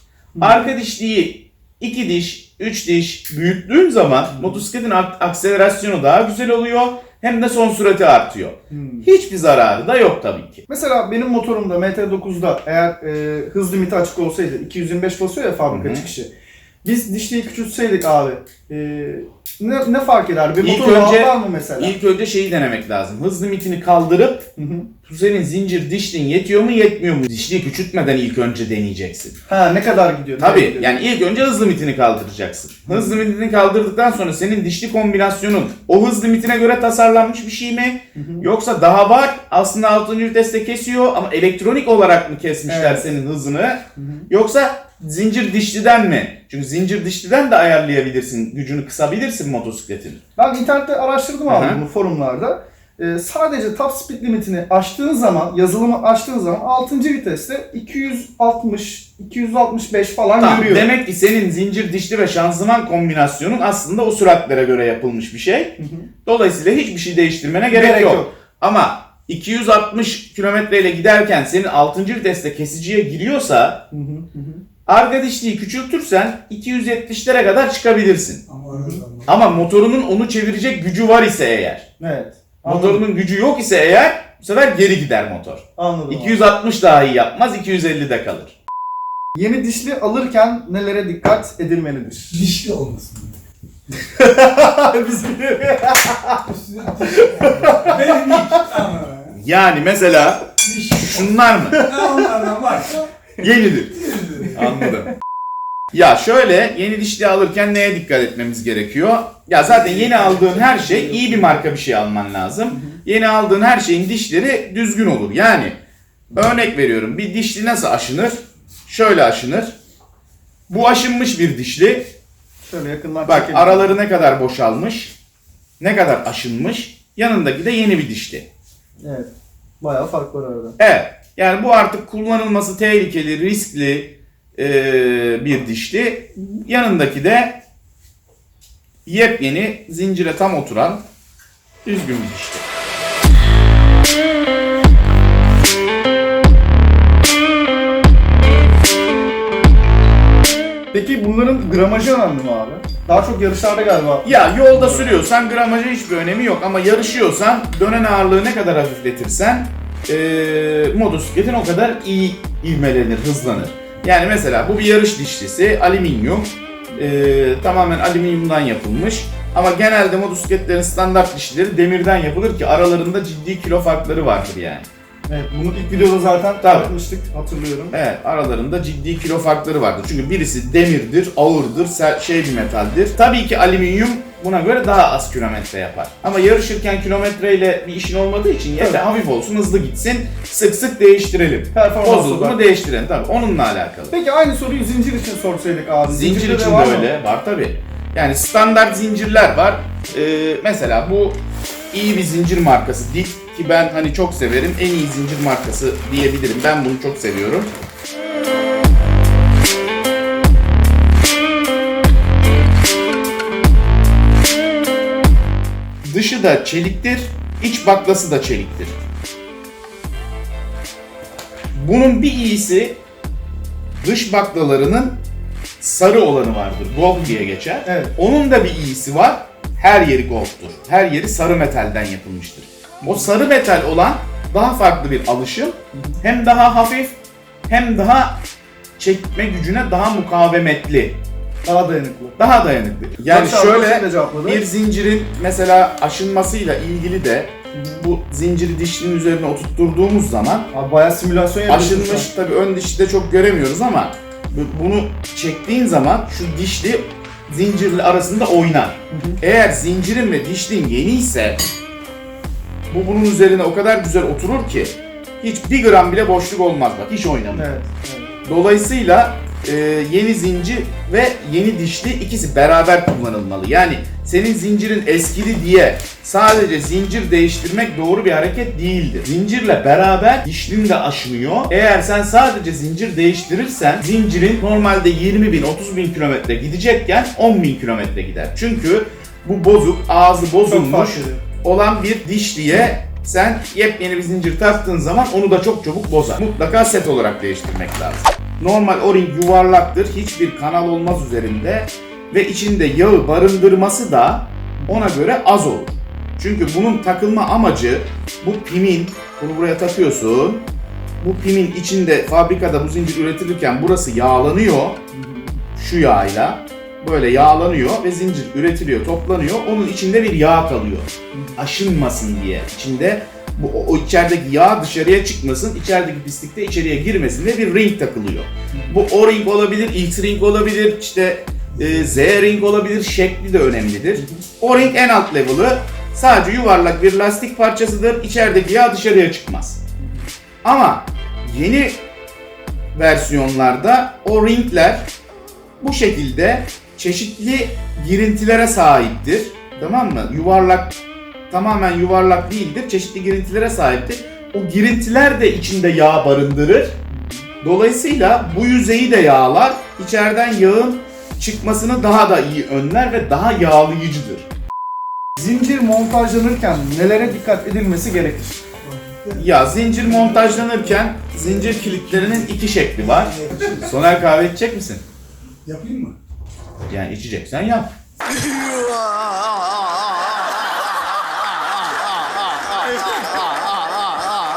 Arka dişliği 2 diş, 3 diş büyüttüğün zaman motosikletin ak- akselerasyonu daha güzel oluyor. Hem de son sürati artıyor. Hmm. Hiçbir zararı da yok tabii ki. Mesela benim motorumda MT9'da eğer e, hız limiti açık olsaydı 225 basıyor ya fabrika Hı hı. çıkışı. Biz dişliyi küçültseydik abi e, ne, ne fark eder? Bir İlk motor önce- rahatlar mı mesela? İlk önce şeyi denemek lazım. Hız limitini kaldırıp bu senin zincir dişlin yetiyor mu yetmiyor mu? Dişliği küçültmeden ilk önce deneyeceksin. Ha ne kadar gidiyor? Tabii gidiyor? yani ilk önce hız limitini kaldıracaksın. Hız limitini kaldırdıktan sonra senin dişli kombinasyonun o hız limitine göre tasarlanmış bir şey mi? Yoksa daha var aslında 6. viteste kesiyor ama elektronik olarak mı kesmişler Evet. senin hızını? Yoksa zincir dişliden mi? Çünkü zincir dişliden de ayarlayabilirsin. Gücünü kısabilirsin motosikletin. Ben internette araştırdım abi hı. bunu forumlarda. Ee, sadece top speed limitini açtığın zaman, yazılımı açtığın zaman 6. viteste 260, 265 falan Tamam, yürüyor. demek ki senin zincir dişli ve şanzıman kombinasyonun aslında o süratlere göre yapılmış bir şey. Dolayısıyla hiçbir şey değiştirmene gerek, Gerek yok. yok. Ama 260 kilometreyle giderken senin 6. viteste kesiciye giriyorsa Hı hı, hı hı. Arka dişliği küçültürsen 270'lere kadar çıkabilirsin. Ama ama. Ama motorunun onu çevirecek gücü var ise eğer. Evet. Anladım. Motorunun gücü yok ise eğer bu sefer geri gider motor. Anladım. abi. 260 daha iyi yapmaz 250 de kalır. Yeni dişli alırken nelere dikkat edilmelidir? Dişli olmasın. Bizim Benim ilk. Yani mesela şunlar mı? Onlardan var? Yenidir. Anladım. Ya şöyle yeni dişli alırken neye dikkat etmemiz gerekiyor? Ya zaten yeni aldığın her şey iyi bir marka bir şey alman lazım. Yeni aldığın her şeyin dişleri düzgün olur. Yani örnek veriyorum bir dişli nasıl aşınır? Şöyle aşınır. Bu aşınmış bir dişli. Şöyle yakından Bak çekelim. araları ne kadar boşalmış. Ne kadar aşınmış. Yanındaki de yeni bir dişli. Evet. Bayağı fark var arada. Evet. Yani bu artık kullanılması tehlikeli, riskli eee, bir dişli. Yanındaki de yepyeni, zincire tam oturan düzgün bir dişli. Peki bunların gramajı önemli mi abi? Daha çok yarışlarda galiba. Ya yolda sürüyorsan gramajı hiçbir önemi yok ama yarışıyorsan dönen ağırlığı ne kadar hafifletirsen eee motosikletin o kadar iyi ivmelenir, hızlanır. Yani mesela bu bir yarış dişlisi, alüminyum, eee, tamamen alüminyumdan yapılmış. Ama genelde motosikletlerin standart dişlileri demirden yapılır ki aralarında ciddi kilo farkları vardır yani. Evet, bunu ilk videoda zaten Tabii. tartıştık hatırlıyorum. Evet, aralarında ciddi kilo farkları vardır. Çünkü birisi demirdir, ağırdır, şey bir metaldir. Tabii ki alüminyum buna göre daha az kilometre yapar. Ama yarışırken kilometreyle bir işin olmadığı için yeter Tabii. hafif olsun, hızlı gitsin, sık sık değiştirelim. Bozuldu mu değiştirelim tabii onunla alakalı. Peki aynı soruyu zincir için sorsaydık abi. Zincir Zincirde için var de mı? öyle var tabi. Yani standart zincirler var. Ee, mesela bu iyi bir zincir markası değil ki ben hani çok severim. En iyi zincir markası diyebilirim. Ben bunu çok seviyorum. Dışı da çeliktir, iç baklası da çeliktir. Bunun bir iyisi dış baklalarının sarı olanı vardır. Gold diye geçer. Evet. Onun da bir iyisi var. Her yeri gold'tur. Her yeri sarı metalden yapılmıştır. O sarı metal olan daha farklı bir alışım. Hem daha hafif hem daha çekme gücüne daha mukavemetli. Daha dayanıklı. Daha dayanıklı. Yani abi şöyle bir zincirin mesela aşınmasıyla ilgili de bu zinciri dişlinin üzerine oturtturduğumuz zaman Abi bayağı simülasyon yapıyorsun Aşınmış sen. tabi ön dişi de çok göremiyoruz ama bu- bunu çektiğin zaman şu dişli zincirli arasında oynar. Eğer zincirin ve dişlin yeni ise bu bunun üzerine o kadar güzel oturur ki hiç bir gram bile boşluk olmaz bak hiç oynamıyor. Evet. evet. Dolayısıyla e, yeni zincir ve yeni dişli ikisi beraber kullanılmalı. Yani senin zincirin eskidi diye sadece zincir değiştirmek doğru bir hareket değildir. Zincirle beraber dişlin de aşınıyor. Eğer sen sadece zincir değiştirirsen zincirin normalde 20 bin 30 bin kilometre gidecekken 10 bin kilometre gider. Çünkü bu bozuk, ağzı bozulmuş olan bir dişliye sen yepyeni bir zincir taktığın zaman onu da çok çabuk bozar. Mutlaka set olarak değiştirmek lazım. Normal o-ring yuvarlaktır. Hiçbir kanal olmaz üzerinde ve içinde yağı barındırması da ona göre az olur. Çünkü bunun takılma amacı bu pimin, bunu buraya takıyorsun. Bu pimin içinde fabrikada bu zincir üretilirken burası yağlanıyor. Şu yağıyla böyle yağlanıyor ve zincir üretiliyor, toplanıyor. Onun içinde bir yağ kalıyor. Aşınmasın diye. İçinde bu o, o içerideki yağ dışarıya çıkmasın, içerideki pislik de içeriye girmesin diye bir ring takılıyor. Bu O ring olabilir, X ring olabilir, işte e, Z ring olabilir, şekli de önemlidir. O ring en alt level'ı sadece yuvarlak bir lastik parçasıdır. İçerideki yağ dışarıya çıkmaz. Ama yeni versiyonlarda o ringler bu şekilde çeşitli girintilere sahiptir. Tamam mı? Yuvarlak tamamen yuvarlak değildir. Çeşitli girintilere sahiptir. O girintiler de içinde yağ barındırır. Dolayısıyla bu yüzeyi de yağlar. İçeriden yağın çıkmasını daha da iyi önler ve daha yağlayıcıdır. Zincir montajlanırken nelere dikkat edilmesi gerekir? Ya zincir montajlanırken zincir kilitlerinin iki şekli var. Soner kahve içecek misin? Yapayım mı? Yani içeceksen yap.